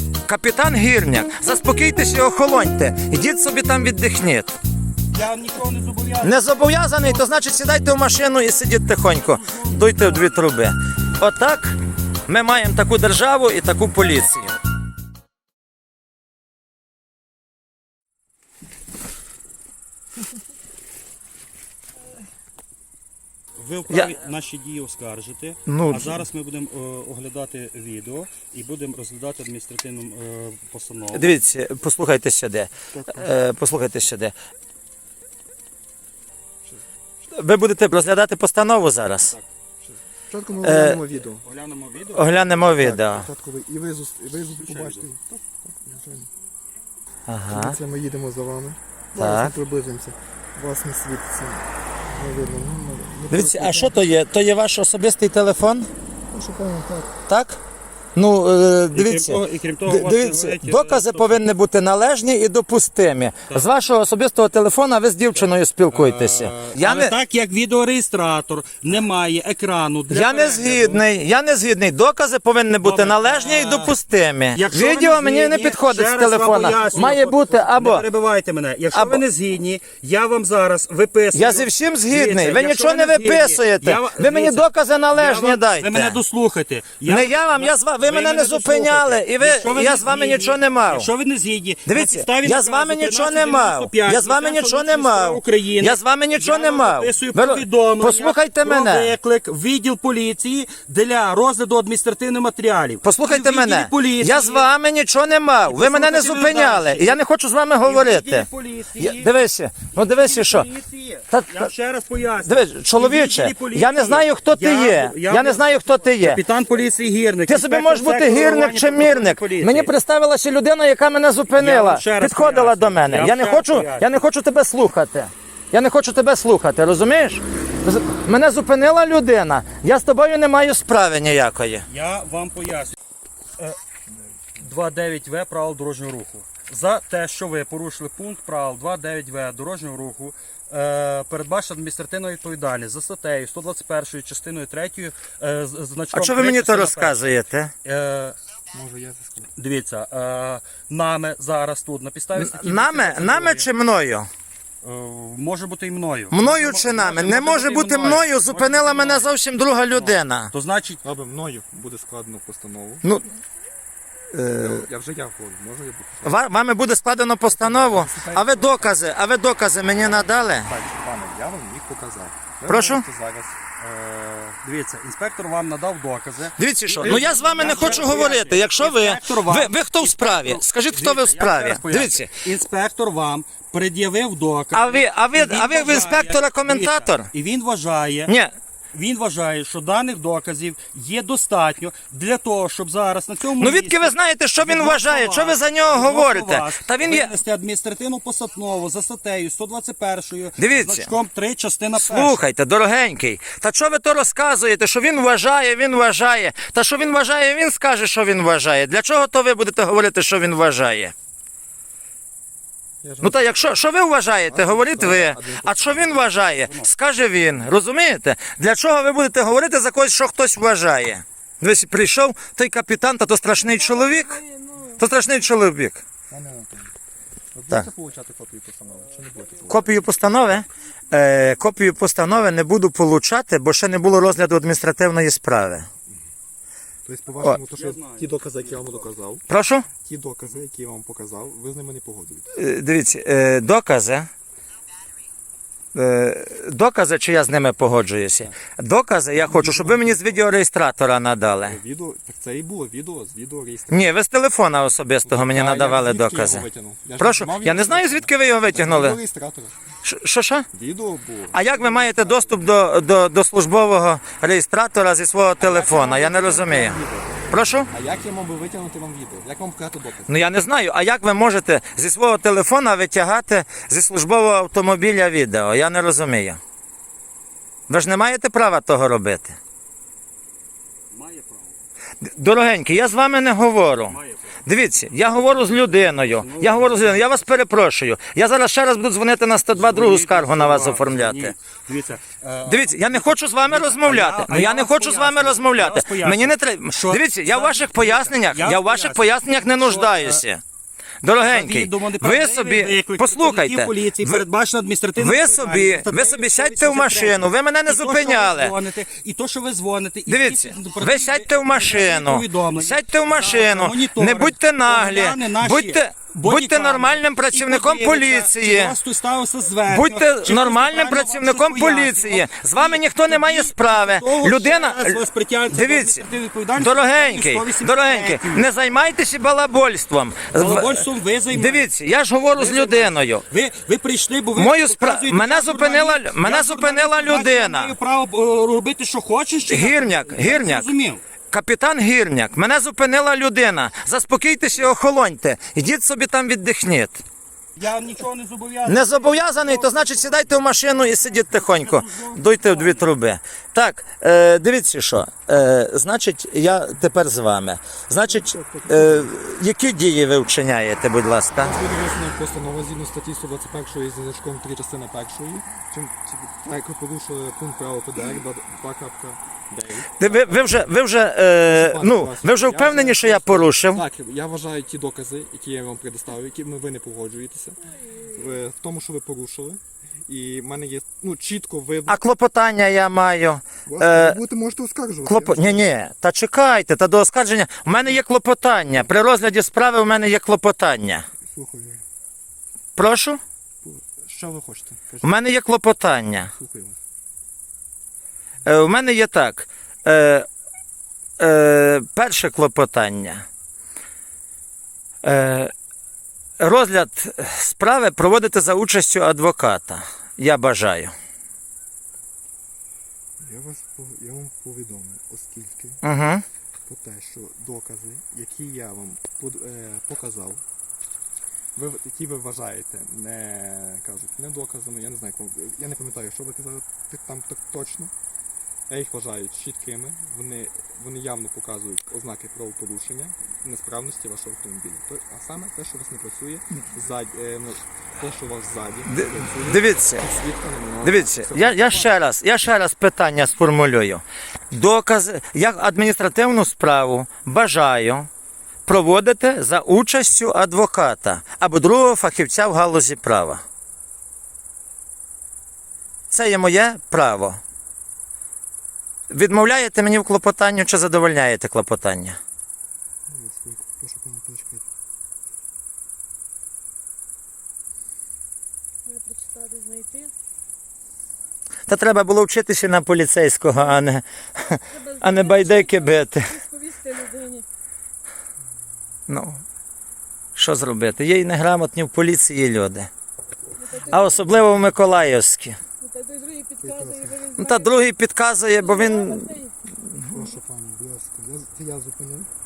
Капітан гірняк, заспокійтеся і охолоньте. Ідіть собі там віддихніть. Я нікого не зобов'язаний. Не зобов'язаний, то значить сідайте в машину і сидіть тихонько, дуйте в дві труби. Отак ми маємо таку державу і таку поліцію. Ви вправі наші дії оскаржити. Ну, а зараз ми будемо е, оглядати відео і будемо розглядати адміністративну е, постанову. Дивіться, послухайте сюди. Е, послухайте сюди. Ви будете розглядати постанову зараз. Спочатку ми Е, оглянемо відео. Оглянемо відео. Оглянемо відео. Спочатку ви і ви, зус- і ви зус- побачите. Так, так, звичайно. Ага. Це ми їдемо за вами. Так. Зараз ми приблизимося. Вас не світиться. Не видно. Ну, не- не Дивіться, а просто що то є? То є ваш особистий телефон? так. Ну, шукаємо так. Так? Ну, е, дивіться. того- і крім того, Д- у вас дивіться, говорять, е, докази стоп. повинні бути належні і допустимі. З вашого особистого телефона ви з дівчиною спілкуєтеся. Я Але не, так як відеореєстратор не має екрану для я не перегляду, згідний, я не згідний. Докази повинні бути Добре. належні і допустимі. Якщо ви Відео мені не згідні, підходить ще з раз вам телефона. пояснюю, Має бути Не або. перебивайте мене. Якщо Або- ви не згідні, я вам зараз виписую. Я зі всім згідний. Дивіться, Ви якщо нічого не згідні, виписуєте. я ва- Ви мені дивіться, докази належні я вам- дайте. Ви мене дослухайте. Не я вам, я з ва- ви мене не зупиняли, і ви- Якщо я не з вами згідні, нічого не мав. Якщо ви не згідні, Дивіться, на підставі я з вами нічого не мав. 1395 Я з вами нічого не мав. України, Я з вами нічого не мав. виписую Ви- повідомлення послухайте про мене. виклик в відділ поліції для розгляду адміністративних матеріалів. Послухайте в відділі мене. поліції- Я з вами нічого не мав. Ви мене не послухайте мене зупиняли. далі. І я не хочу з вами говорити. відділі поліції- Я- Дивися, ну дивися, що. Поліції. Та- Я та- ще раз поясню. Дивись, чоловіче, відділі я не знаю, хто ти Я- є. Я не знаю, хто ти є. Капітан поліції гірник. Ти собі інспектор можеш бути сектору гірник чи патрульної мірник. поліції. Мені представилася людина, яка мене Я зупинила, вам ще раз підходила поясню. до мене. Я Я вам не ще раз хочу, поясню. я не хочу тебе слухати. Я не хочу тебе слухати, розумієш? З- Мене зупинила людина. Я з тобою не маю справи ніякої. Я вам поясню. Е, 2.9В правил дорожнього руху. За те, що ви порушили пункт правил 2.9В дорожнього руху, е, передбачена адміністративна відповідальність за статтею 121 частиною 3 е, з- значком А що ви мені то розказуєте? Е, Може я це скажу. Дивіться, е, нами зараз тут на підставі статті Нами, нами чи мною? е, може бути і мною. Мною чи нами? Не може бути мною. мною, зупинила мене зовсім друга людина. То значить, Аби мною буде складено постанову. Ну, Я вже я говорю, може я буду. ва- вами буде складено постанову, а ви докази, а ви докази мені надали? Так, пане, я вам їх показав. Ви Прошу? можете зараз. е, дивіться, інспектор вам надав докази. Дивіться, що ну я з вами не хочу говорити. Якщо ви, ви, ви хто в справі? Скажіть, хто ви в справі? Дивіться. Інспектор вам пред'явив доказ. А ви, а ви, а ви в інспектора коментатор? І він вважає, Ні, він вважає, що даних доказів є достатньо для того, щоб зараз на цьому ну відки ви знаєте, що він вважає? Що ви за нього говорите? Та він є. винести адміністративну постанову за статтею 121 Дивіться. значком 3 частина 1. Слухайте, дорогенький, та що ви то розказуєте, що він вважає, він вважає. Та що він вважає, він скаже, що він вважає. Для чого то ви будете говорити, що він вважає? Ну та якщо що ви вважаєте, говоріть ви. А що він вважає, скаже він. Розумієте? Для чого ви будете говорити за когось, що хтось вважає? Дивись, прийшов той капітан, та то страшний чоловік. То страшний чоловік. Ви Так. будете получати копію постанови? Чи не будете получати? Копію постанови. Е, копію постанови не буду получати, бо ще не було розгляду адміністративної справи. Тобто, по вашому, то, що ті докази, які я вам доказав, Прошу? ті докази, які я вам показав, ви з ними не погодуєтесь. Е, Дивіться, е, докази. Е, Докази, чи я з ними погоджуюся? Докази я хочу, щоб ви мені з відеореєстратора надали. Відео, так це і було відео з відеореєстрації. Ні, ви з телефона особистого мені надавали докази. Я Прошу, я не знаю, звідки ви його витягнули. Відеореєстратора. Що що? Відео було. А як ви маєте доступ до, до, до службового реєстратора зі свого телефона? Я не розумію. Прошу? А як я мав би витягнути вам відео? Як вам показати доказ? Ну я не знаю, а як ви можете зі свого телефона витягати зі службового автомобіля відео? Я не розумію. Ви ж не маєте права того робити. Має право. Дорогенький, я з вами не говорю. Має право. Дивіться, я говорю з людиною. Я говорю з людиною. Я вас перепрошую. Я зараз ще раз буду дзвонити на 102 другу скаргу на вас оформляти. Дивіться, е, Дивіться, я не хочу з вами розмовляти. Ну я не хочу з вами розмовляти. Мені не треба. Дивіться, я в ваших поясненнях, Я я в ваших поясненнях не нуждаюся. Дорогенький, ви собі послухайте. передбачено адміністративне ви собі- ви собі сядьте в машину, ви мене не зупиняли. І то, що ви дзвоните, і Дивіться, ви сядьте в машину, сядьте в машину, не будьте наглі, будьте, будьте нормальним працівником поліції. Будьте нормальним працівником поліції. З вами ніхто не має справи. Людина, дивіться, дорогенький, дорогенький, не займайтеся балабольством. Балабольством ви займаєтесь. Дивіться, я ж говорю з людиною. Ви, ви прийшли, бо ви Мою спра- показуєте, мене зупинила- мене зупинила людина. Маю право е, робити, що хочеш. Гірняк, гірняк. Капітан Гірняк, мене зупинила людина. Заспокійтеся, і охолоньте. Ідіть собі там віддихніть. Я нічого не зобов'язаний. Не зобов'язаний, то значить сідайте в машину і сидіть тихонько. Дуйте в дві труби. Так, е, дивіться що. Е, значить, я тепер з вами. Значить, е, які дії ви вчиняєте, будь ласка? Буде висновок постанова згідно статті 121 зі значком 3 частина першої. Чим чи- так ви порушили пункт правил ПДР 2.9. Ви, ви вже, ви вже, е, ну, ви вже впевнені, що я порушив? Так, я вважаю ті докази, які я вам предоставив, якими ви не погоджуєтеся, в в тому, що ви порушили. І в мене є ну, чітко видно. А клопотання я маю. Е, ви можете оскаржувати. Клоп... Ні, ні, та чекайте, та до оскарження. У мене є клопотання. При розгляді справи у мене є клопотання. Слухаю. Прошу? Що ви хочете? У мене є клопотання. Слухаю вас. Е, у мене є так. Е, е, перше клопотання. Е, розгляд справи проводити за участю адвоката. Я бажаю. Я вас я вам повідомив, оскільки Угу. про те, що докази, які я вам под- е, показав, ви, які ви вважаєте, не кажуть, не доказами, я не знаю, я не пам'ятаю, що ви казали там так точно. Я їх вважаю чіткими, вони, вони явно показують ознаки правопорушення, несправності вашого автомобіля. То, а саме те, що у вас не працює, ззаді, е, ну, те, що у вас ззаді, працює, Дивіться. не. Дивіться, Все я, я ще раз, я ще раз питання сформулюю. Докази, як адміністративну справу бажаю проводити за участю адвоката або другого фахівця в галузі права. Це є моє право. Відмовляєте мені в клопотанню чи задовольняєте клопотання? Знайти. Та треба було вчитися на поліцейського, а не, а не байдики бити. Ну, що зробити? Є і неграмотні в поліції люди. А особливо в Миколаївській. ну, та той другий підказує, Ну та другий підказує, бо він. Прошу пані, будь ласка, я, це я зупинив.